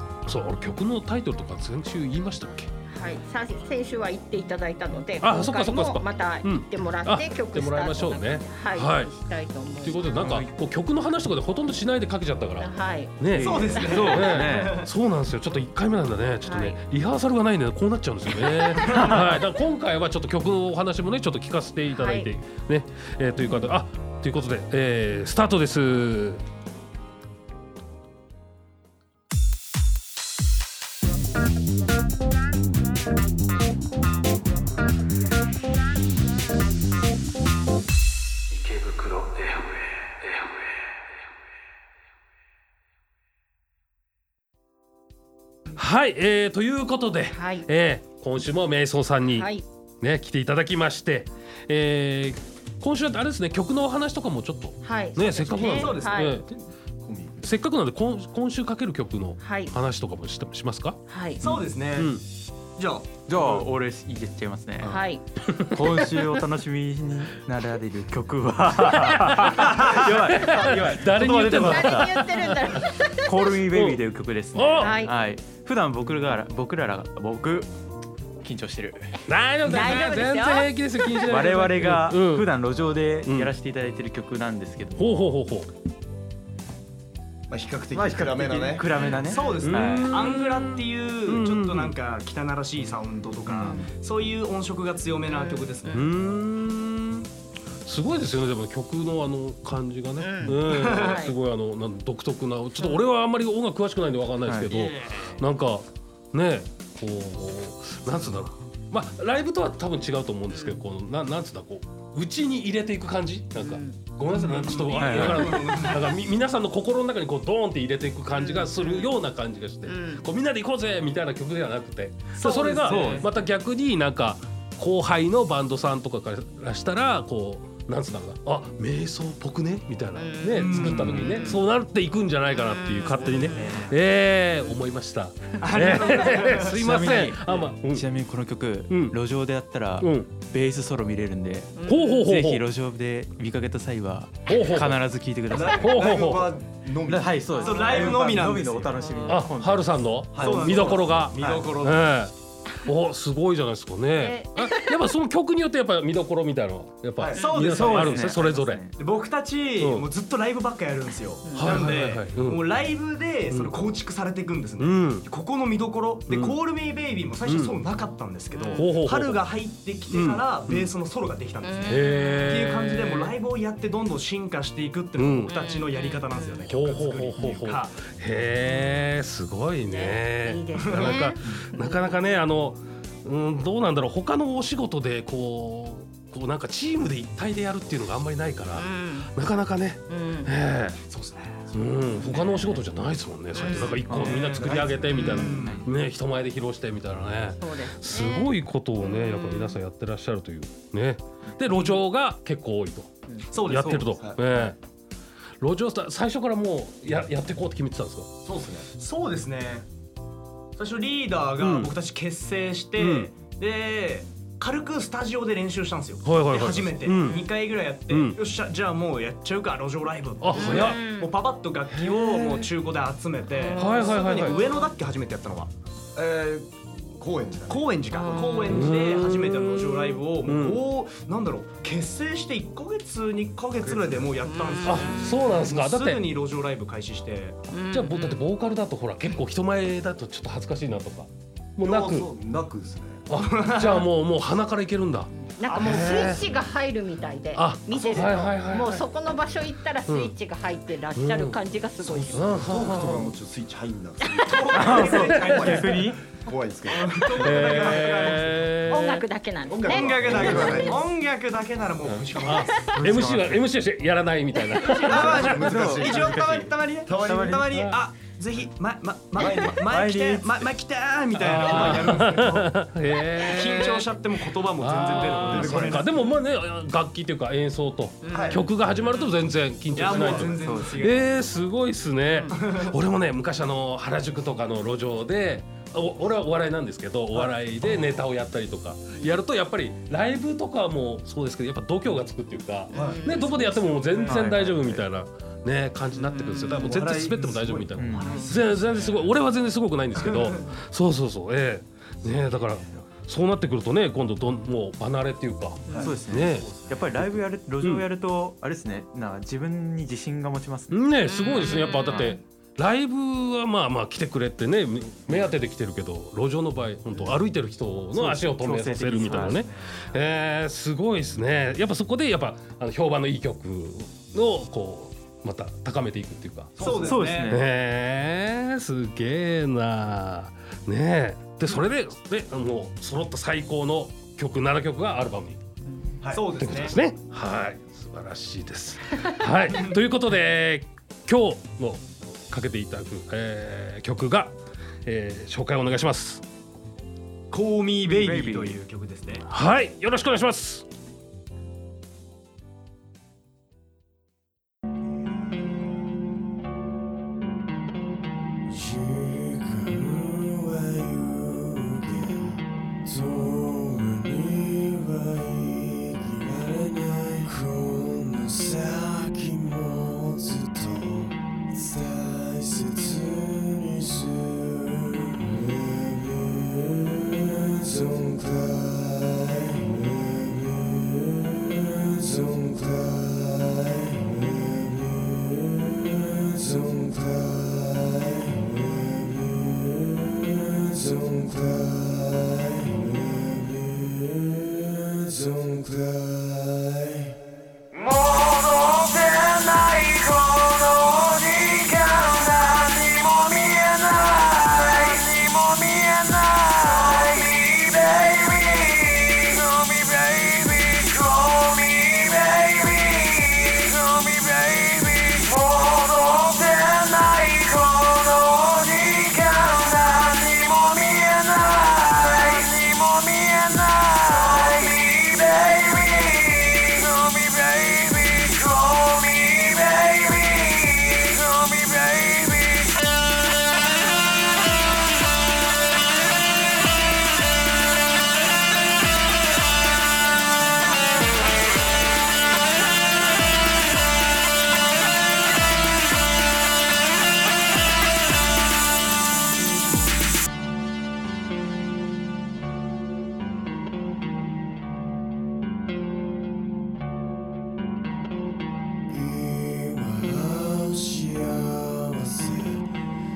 そう俺曲のタイトルとか先週言いましたっけはい、さ先週は言っていただいたので、あ今そっかそ回っかそっかもまた言ってもらうんっあて、言って曲もらいましょうねスタートははいい、したいと思います。ということでなんかこう曲の話とかでほとんどしないでかけちゃったからはい、ねそうですねそうねねそうなんですよちょっと1回目なんだねちょっとね、はいリハーサルがないんでこうなっちゃうんですよね はいだから今回はちょっと曲のお話もねちょっと聞かせていただいて、はね、えーというかあということで、えースタートですはい、えーということで、はいえー今週もメイソンさんに、はい、ね、来ていただきまして、えー今週はあれですね曲のお話とかもちょっと、はい、ね、せっかくなんでそうですねはい、ええせっかくなんで今今週かける曲のはい話とかもしてしますか、はい、そうですね、うんじゃあじゃあ俺いけちゃいますねはい、今週お楽しみになられる曲は誰に言っても言葉出てこなか誰に言っってるんだろう。 「Call Me Baby」という曲ですねおはいはい、普段僕らが僕らが僕緊張してる大丈夫です大丈夫ですよ全然平気ですよ気にしない我で々がうん普段路上でやらせていただいてる曲なんですけど、ほうほうほうほうまあ比較的暗めなね暗めなねそうですね、はいアングラっていうんうちょっとなんか汚らしいサウンドとか、そういう音色が強めな曲ですね、うーんすごいですよねでも曲のあの感じがね、うんはいすごいあのなん独特なちょっと俺はあんまり音楽詳しくないんでわかんないですけど、はいなんかねこうなんつうんだろうまあライブとは多分違うと思うんですけどこのななんつうんだこう内に入れていく感じなんか、ごめんなさいなんかちょっとわはいわからないなんかみ皆さんの心の中にこうドーンって入れていく感じがするような感じがして、うんこうみんなで行こうぜみたいな曲ではなくて、そうですそれがそうですまた逆になんか後輩のバンドさんとかからしたらこうなんつったかなあ瞑想っぽくねみたいなねうん作った時にねそうなっていくんじゃないかなっていう勝手にねえー、思いました。えー すいまちなせみんに。あまあ、うんちなみにこの曲、うん路上でやったら、うんベースソロ見れるんで、ほうほうほうぜほひう路上で見かけた際はほうほ必ずう。聴いてくださラいイほうほうほうブはのみはいそうですそうライブのみなんですよライブのみのお楽しみあ、ハルさんのそうなんです見どころが。見どころ、ええおすごいじゃないですかね。あやっぱその曲によってやっぱ見どころみたいなのはやっぱはいそうで皆すさんあるんですねそれぞれ。で僕たち、うんもうずっとライブばっかやるんですよ、はいなんで、はいはいはいうんもうライブでそれ構築されていくんですね、うん。ここの見どころで「うん Call Me Baby」も最初そうなかったんですけど、ほうほうほう春が入ってきてからベースのソロができたんですね、へっえ。ていう感じでもうライブをやってどんどん進化していくっていうのうんが僕たちのやり方なんですよね、ほう曲ほうほう作りってほういうほうか。へえすごいね。いいですねなかなかなかなかねあの、うん、どうなんだろう他のお仕事でこうこうなんかチームで一体でやるっていうのがあんまりないから、なかなかね。うんええそうですねうん、他のお仕事じゃないですもんね。そうやってなんか一個みんな作り上げてみたいな、ね、人前で披露してみたいなね。そうですねすごいことをね、やっぱ皆さんやってらっしゃるというね。で、路上が結構多いと、そうですやってるそうとで、ええ路上スタ最初からもうややっていこうって決めてたんですか。そうですねすそうですね最初リーダーうがん僕たち結成して、うんで軽くスタジオで練習したんですよ、はいはいはいで初めて、うん2回ぐらいやって、うんよっしゃじゃあもうやっちゃうか路上ライブあ、早っ。うんもうパパッと楽器をもう中古で集めて、はいはいはいはいすぐに上野だっけ初めてやったのはえー、高円寺だね高円寺あかー高円寺で初めての路上ライブをうんもう、なんだろう結成して1か月2か月ぐらいでもうやったんですよあ、そうなんですか。だっすぐて。に路上ライブ開始してじゃあ、ぼだってボーカルだと、ほら、結構人前だと、ちょっと恥ずかしいなとか。もうなく。そうなくですねあ、じゃあ、もう、もう鼻からいけるんだ。なんかもうスイッチが入るみたいであ見てるとはいはいはいはいもうそこの場所行ったらスイッチが入ってらっしゃる感じがすごいですうん、はんトークとかはんもちょっとスイッチ入んなくて逆に怖いですけどへー音楽だけなんです音ね楽だけ音楽だけ音楽だけならもうしかもあ MC は MC はしてやらないみ たいな難しい一応たまにたまにねたまにねたまにあぜひままま前前来にてま前来てみたいなことはやるんですけどへー緊張しちゃっても言葉もあー全然出てそこなっいかでもまあね楽器というか演奏と、はい曲が始まると全然緊いや張しもないとう全然違うえー、すごいっすね俺もね昔あの原宿とかの路上でお俺はお笑いなんですけどお笑いでネタをやったりとかやるとやっぱりライブとかもそうですけどやっぱ度胸がつくっていうか、はいね、どこでやってももう全然大丈夫みたいな、ね、感じになってくるんですよだからもう全然滑っても大丈夫みたいな。うん全全然すごい俺は全然すごくないんですけどそうそうそうええねえだからそうなってくるとね今度どんもう離れっていうかそうですねねやっぱりライブやる路上やると、あれですねなんか自分に自信が持ちますえね、ねえすごいですねやっぱだっはてライブはまあまあ来てくれってねめ目当てで来てるけど路上の場合本当歩いてる人の足を止めさせるみたいなねえー、すごいですねやっぱそこでやっぱあの評判のいい曲をこうまた高めていくっていうかそうですそうですねねへえすげえなねえでそれででもう揃った最高の曲7曲がアルバムにはいそうですねですねはい素晴らしい ですはいということで今日のかけていただく、えー曲が、えー紹介お願いします「Call Me Baby」という曲ですねはいよろしくお願いします時間は有限そんなには生きられないこの先もずっと大切にする存在存在存在Don't cry, don't cry. 戻せないこの時間何も見えない何も見えない Call me baby Call me baby Call me baby Call me baby 戻せないこの時間何も見えない何も見えない